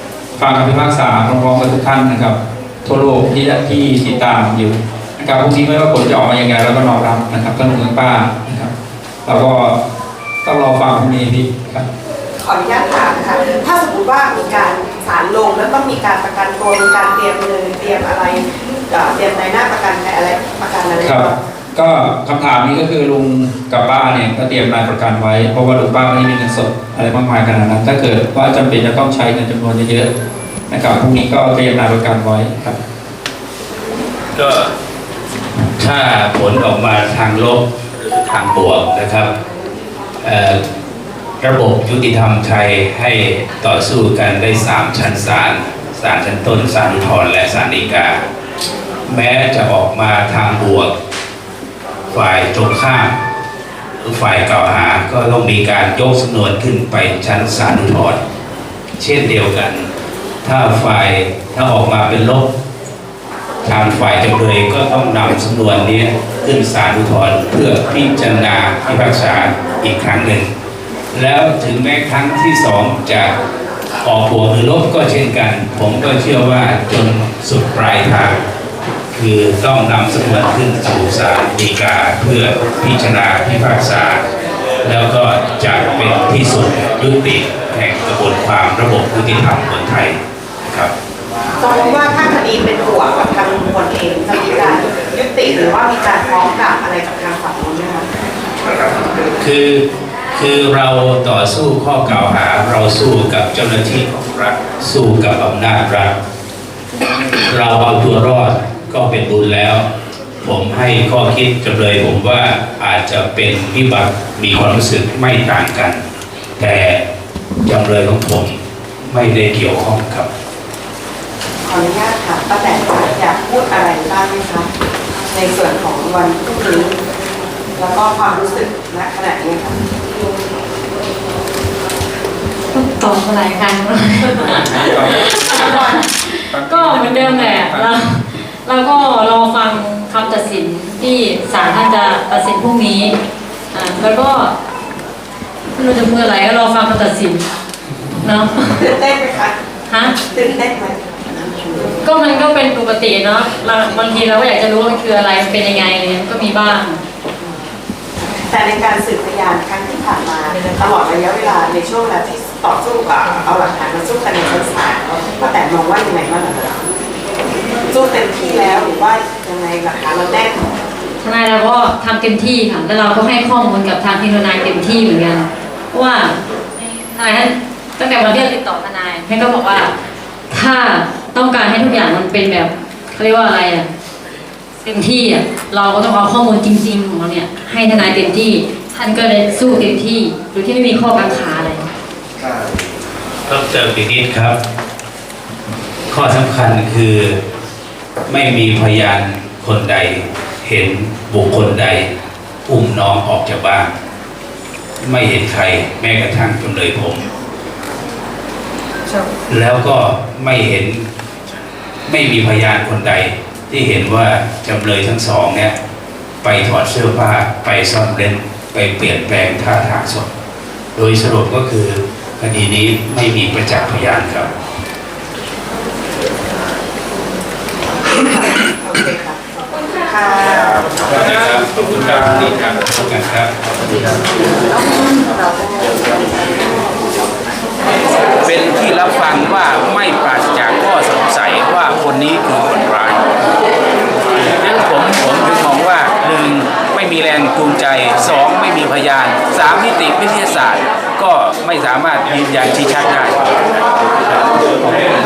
ฟังคำพิพากษาพร้อมๆกับทุกท่านนะครับทั่วโลกที่ที่ติดตามอยู่นะครับพรุ่งนี้ไม่ว่าผลจะออกมาอย่างไรเราก็น้อมรับนะครับท่านลุงท่านป้านะครับ แล้วก็ต้องรอฟังพรุ่งนี้พี่ครับ ขออนุญาตถามนะคะถ้าสมมติว่ามีการศาลลงแล้วต้องมีการประกันตัวมีการเตรียมเงินเตรียมอะไรเอ่อเตรียมในหน้าประกันอะไรประกันอะไรครับ ก็คำถามนี้ก็คือลุงกับป้าเนี่ยก็เตรียมนายประกันไว้ เพราะว่าลุงป้าไม่ได้มีเงินสดอะไรมากมายขนาดนั้น ถ้าเกิดว่าจำเป็นจะต้องใช้เงินจำนวนเยอะๆนะครับพรุ่งนี้ก็เตรียมนายประกันไว้ครับ ก็ถ้าผลออกมาทางลบหรือทางบวกนะครับเอ่อ ระบบยุติธรรมไทยให้ต่อสู้กันได้สามชั้นศาลศาลชั้นต้นศาลอุทธรและศาลฎีกา แม้จะออกมาทางบวก ฝ่ายตรงข้ามหรือฝ่ายกล่าวหาก็ต้องมีการยกสำนวนขึ้นไปชั้นศาลอุทธรเช่นเดียวกัน ถ้าฝ่ายถ้าออกมาเป็นลบทางฝ่ายจำเลยก็ต้องนำสำนวนนี้ขึ้นศาลอุทธรเพื่อพิจารณาพิพากษาอีกครั้งหนึ่ง แล้วถึงแม้ครั้งที่สองจะออกบวกหรือลบก็เช่นกัน ผมก็เชื่อว่าจนสุดปลายทาง คือต้องนำสำนวนขึ้นสู่ศาลฎีกาเพื่อพิจารณาพิพากษา แล้วก็จะเป็นที่สุดยุติแห่งกระบวนความระบบยุติธรรมคนไทยครับสมมติว่าถ้าคดีเป็นบวกกับทางลุงพลเองจะมีการยุติหรือว่ามีการฟ้องกลับอะไรกับทางฝั่งนู้นไหมคะคือ คือเราต่อสู้ข้อกล่าวหาเราสู้กับเจ้าหน้าที่ของรัฐสู้กับอำนาจรัฐเราเอาตัวรอดก็เป็นบุญแล้ว ผมให้ข้อคิดจำเลยผมว่าอาจจะเป็นวิบัติมีความรู้สึกไม่ต่างกัน แต่จำเลยของผมไม่ได้เกี่ยวข้องครับ ขออนุญาตค่ะป้าแตนอยากพูดอะไรบ้างไหมคะในส่วนของวันพรุ่งนี้ แล้วก็ความรู้สึกณขณะนี้ค่ะตอบมาหลายครั้งแล้วก็เหมือนเดิมแหละเราเราก็รอฟังคำตัดสินที่ศาลท่านจะตัดสินพรุ่งนี้อ่าแล้วก็ไม่รู้จะพูดอะไรก็รอฟังคำตัดสินเนาะตื่นเต้นไหมคะฮะตื่นเต้นไหมก็มันก็เป็นปกติเนาะเราบางทีเราก็อยากจะรู้ว่ามันคืออะไรมันเป็นยังไงอะไรเงี้ยก็มีบ้าง แต่ในการสืบพยานครั้งที่ผ่านมาตลอดระยะเวลาในช่วงเวลาที่ต่อสู้กับเอาหลักฐานมาสู้กันในชั้นศาลป้าแตนมองว่ายังไงบ้างคะสู้เต็มที่แล้วหรือว่ายังไงหลักฐานเราแน่นทนายเราก็ทำเต็มที่ค่ะแล้วเราก็ให้ข้อมูลกับทางทีมทนายเต็มที่เหมือนกันว่าทนายท่านตั้งแต่วันที่เราติดต่อทนายท่านก็บอกว่า ถ้าต้องการให้ทุกอย่างมันเป็นแบบเขาเรียกว่าอะไรอะ เต็มที่อะเราก็ต้องเอาข้อมูลจริงๆของเราเนี่ย ให้ทนายเต็มที่ ท่านก็เลยสู้เต็มที่โดยที่ไม่มีข้อกังขาอะไรเพิ่มเติมอีกนิดครับ ข้อสำคัญคือไม่มีพยานคนใด เห็นบุคคลใดอุ้มน้องออกจากบ้าน ไม่เห็นใครแม้กระทั่งจำเลยผม แล้วก็ไม่เห็นไม่มีพยานคนใด ที่เห็นว่าจำเลยทั้งสองเนี่ยไปถอดเสื้อผ้าไปซ่อนเร้นไปเปลี่ยนแปลงท่าทางศพโดยสรุปก็คือคดีนี้ไม่มีประจักษ์พยานครับค่ะขอบคุณค่ะขอบคุณครับนี่ครับขอบคุณครับเป็นที่รับฟังว่าไม่ปราศจากข้อสงสัยว่าคนนี้คือคนร้าย ผมผมถึงมองว่าหนึ่งไม่มีแรงจูงใจสองไม่มีพยานสามนิติวิทยาศาสตร์ ก็ไม่สามารถยืนยันชี้ชัดได้ขอบคุณคร